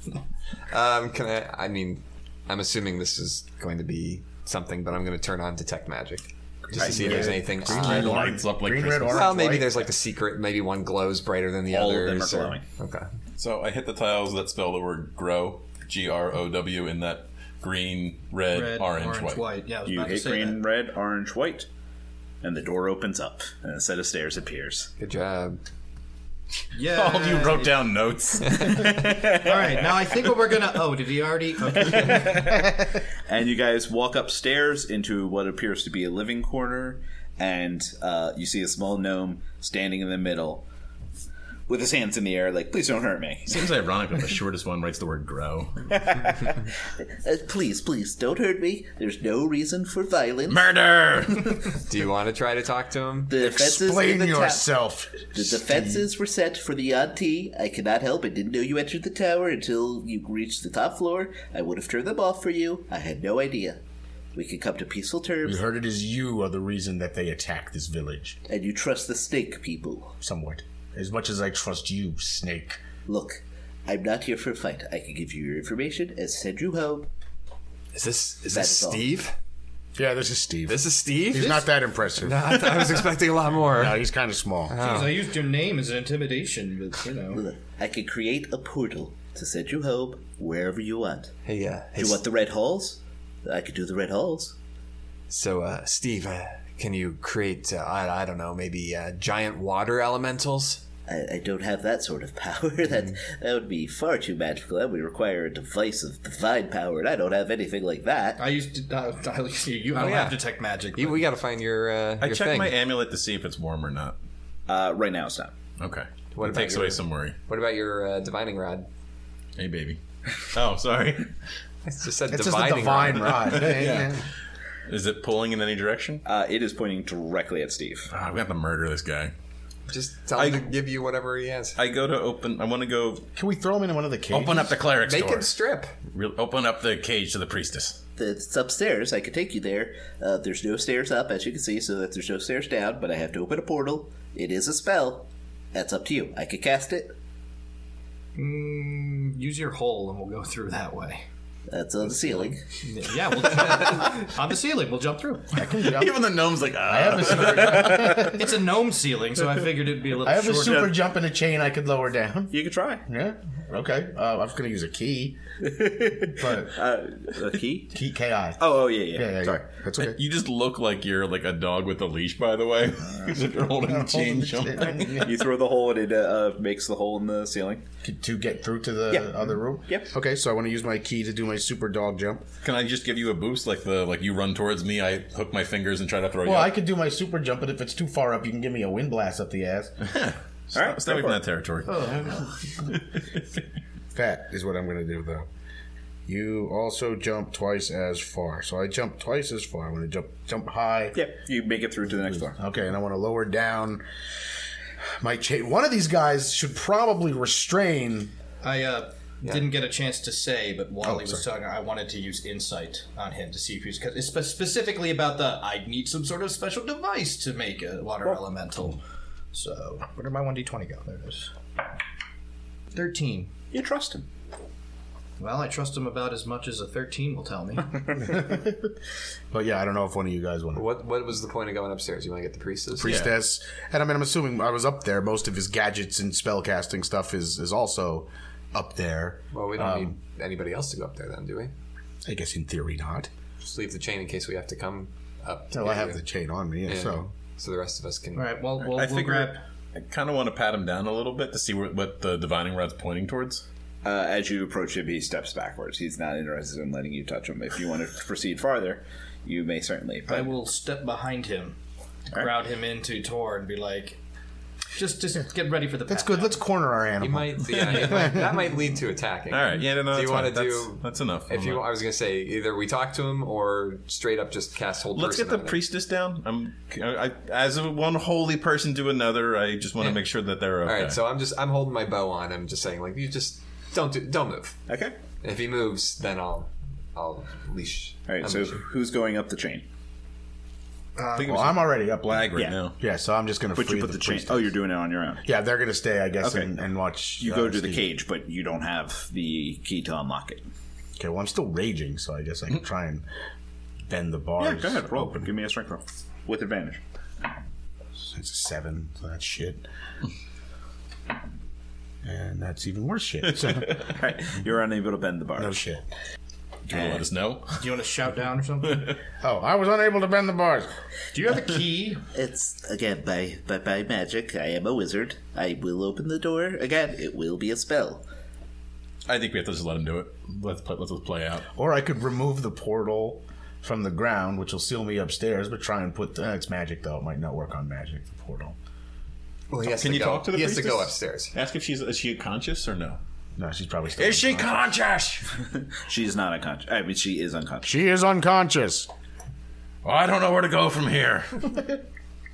um, can I? I mean, I'm assuming this is going to be something, but I'm going to turn on detect magic just to see if there's anything. odd. Lights up like Green, red, Christmas. orange. Well, maybe white. there's like a secret. Maybe one glows brighter than the All of others. them are or- glowing. Okay. So I hit the tiles that spell the word grow, G R O W, in that green, red, Red, orange, white. Yeah, I was You about to hit say green, that. red, orange, white, and the door opens up, and a set of stairs appears. Good job. Yeah. All of you wrote down notes. All right, now I think what we're gonna. Oh, did he already? Okay. And you guys walk upstairs into what appears to be a living corner, and uh, you see a small gnome standing in the middle with his hands in the air, like, Please don't hurt me. Seems ironic that the shortest one writes the word grow. Uh, please, please, don't hurt me. There's no reason for violence. Murder! Do you want to try to talk to him? The defenses in Blame the ta- yourself. the defenses were set for the auntie. I cannot help it. Didn't know you entered the tower until you reached the top floor. I would have turned them off for you. I had no idea. We could come to peaceful You terms, heard it as you are the reason that they attacked this village. and you trust the snake people. Somewhat. As much as I trust you, Snake. Look, I'm not here for a fight. I can give you your information and send you home. Is this is That's this all. Steve? Yeah, this is Steve. This is Steve. He's not Uh, that impressive. I, thought- I was expecting a lot more. Oh. No, he's kind of small. I used your name as an intimidation, but you know. Look, I can create a portal to send you home wherever you want. Hey, uh, hey, You want the red halls? I could do the red halls. So, uh, Steve, uh, can you create, uh, I, I don't know, maybe uh, giant water elementals? I, I don't have that sort of power. that that would be far too magical. That would require a device of divine power, and I don't have anything like that. I used to. Uh, I used to you. I don't yeah. have detect magic. You, but- we got to find your, uh, I your checked thing. my amulet to see if it's warm or not. Uh, right now, it's not. Okay. What about Takes your, away some worry. What about your uh, divining rod? Hey, baby. Oh, sorry. I just said It's just a divining divine rod. rod. yeah. Is it pulling in any direction? Uh, it is pointing directly at Steve. Ah, we have to murder this guy. Just tell him to give you whatever he has. I go to open. I want to go Can we throw him into one of the cages? open up the cleric's Make door. him strip. Re- open up the cage to the priestess. It's upstairs. I could take you there. Uh, there's no stairs up, as you can see, so that there's no stairs down. But I have to open a portal. It is a spell. That's up to you. I could cast it. Mm, use your hole and we'll go through that way. That's on the ceiling. Yeah, we'll jump on the ceiling. We'll jump through. Even the gnome's like, ah. I have a super, It's a gnome ceiling, so I figured it'd be a little I have a shorter. super jump and a chain I could lower down. You could try Yeah. Okay. Uh, I'm gonna use a key, but a key. key ki. Oh, Oh, oh yeah, yeah. yeah, yeah, Sorry. yeah. That's okay. You just look like you're like a dog with a leash, by the way. Because if you're holding a chain, something. Yeah. You throw the hole and it uh, uh, makes the hole in the ceiling. to get through to the Yeah. other room. Yep. Okay, so I want to use my key to do my super dog jump. Can I just give you a boost? Like the like you run towards me, I hook my fingers and try to throw Well, you. I could do my super jump, but if it's too far up, you can give me a wind blast up the ass. Stop, All right, stay away go from for that territory. Fat is what I'm gonna do though. You also jump twice as far, so I jump twice as far. I want to jump jump high. Yep. You make it through to the next one. Okay, and I want to lower down my chain. One of these guys should probably restrain. I uh, didn't get a chance to say, but while he was talking, I wanted to use insight on him to see if he's because specifically about the I need some sort of special device to make a water elemental. So where did my one d twenty go? There it is. Thirteen. You trust him. Well, I trust him about as much as a thirteen will tell me. But yeah, I don't know if one of you guys want to. What What was the point of going upstairs? You want to get the priestess? priestess. And I mean, I'm assuming I was up there. Most of his gadgets and spellcasting stuff is is also up there. Well, we don't Um, need anybody else to go up there then, do we? I guess in theory not. Just leave the chain in case we have to come up. to Well, I get have you. the chain on me, Yeah. so So the rest of us can. All right. Well, we'll, I we'll figure grab. I kind of want to pat him down a little bit to see what, what the divining rod's pointing towards. Uh, as you approach him, he steps backwards. He's not interested in letting you touch him. If you want to proceed farther, you may certainly. I But will step behind him, crowd him into Tor, and be like, just just get ready for the. that's pat good. down. Let's corner our You animal. might, yeah, it might- that might lead to attacking. All right, yeah, no, no Do that's you fine. want to That's- do? That's enough. If I'm you, not- I was gonna say either we talk to him or straight up just cast hold. Let's get the priestess down. I'm, I, I, as of one holy person to another, I just want to make sure that they're okay. All right, so I'm just I'm holding my bow on. I'm just saying like you just don't do don't move. okay. If he moves, then I'll I'll leash. All right. So unleash him. who's going up the chain? well, I'm already up. flag right Yeah. now. Yeah, so I'm just gonna. But free you put the, chain. priestess. Oh, you're doing it on your own. Yeah, they're gonna stay, I guess, Okay. and, and watch. You uh, go to the Steve. cage, but you don't have the key to unlock it. Okay, well, I'm still raging, so I guess I can try and bend the bars. Mm-hmm. Yeah, go ahead. Roll. Give me a strength roll with advantage. It's a seven. So that's shit. and that's even worse shit. So, All right. You're unable to bend the bar. no shit. Do you want to let us know? Do you want to shout down or something? Oh, I was unable to bend the bars. Do you have a key? It's again by, by by magic. I am a wizard. I will open the door again. It will be a spell. I think we have to just let him do it. Let's play, let's, let's play out. Or I could remove the portal from the ground, which will seal me upstairs, but try and put. The, uh, it's magic, though. It might not work on magic, the portal. Well, he has Can to you go. talk to the He has to priestess? go upstairs. Ask if she's is she conscious or no? No, she's probably still. she conscious? She's not unconscious. I mean, she is unconscious. she is unconscious. I don't know where to go from here.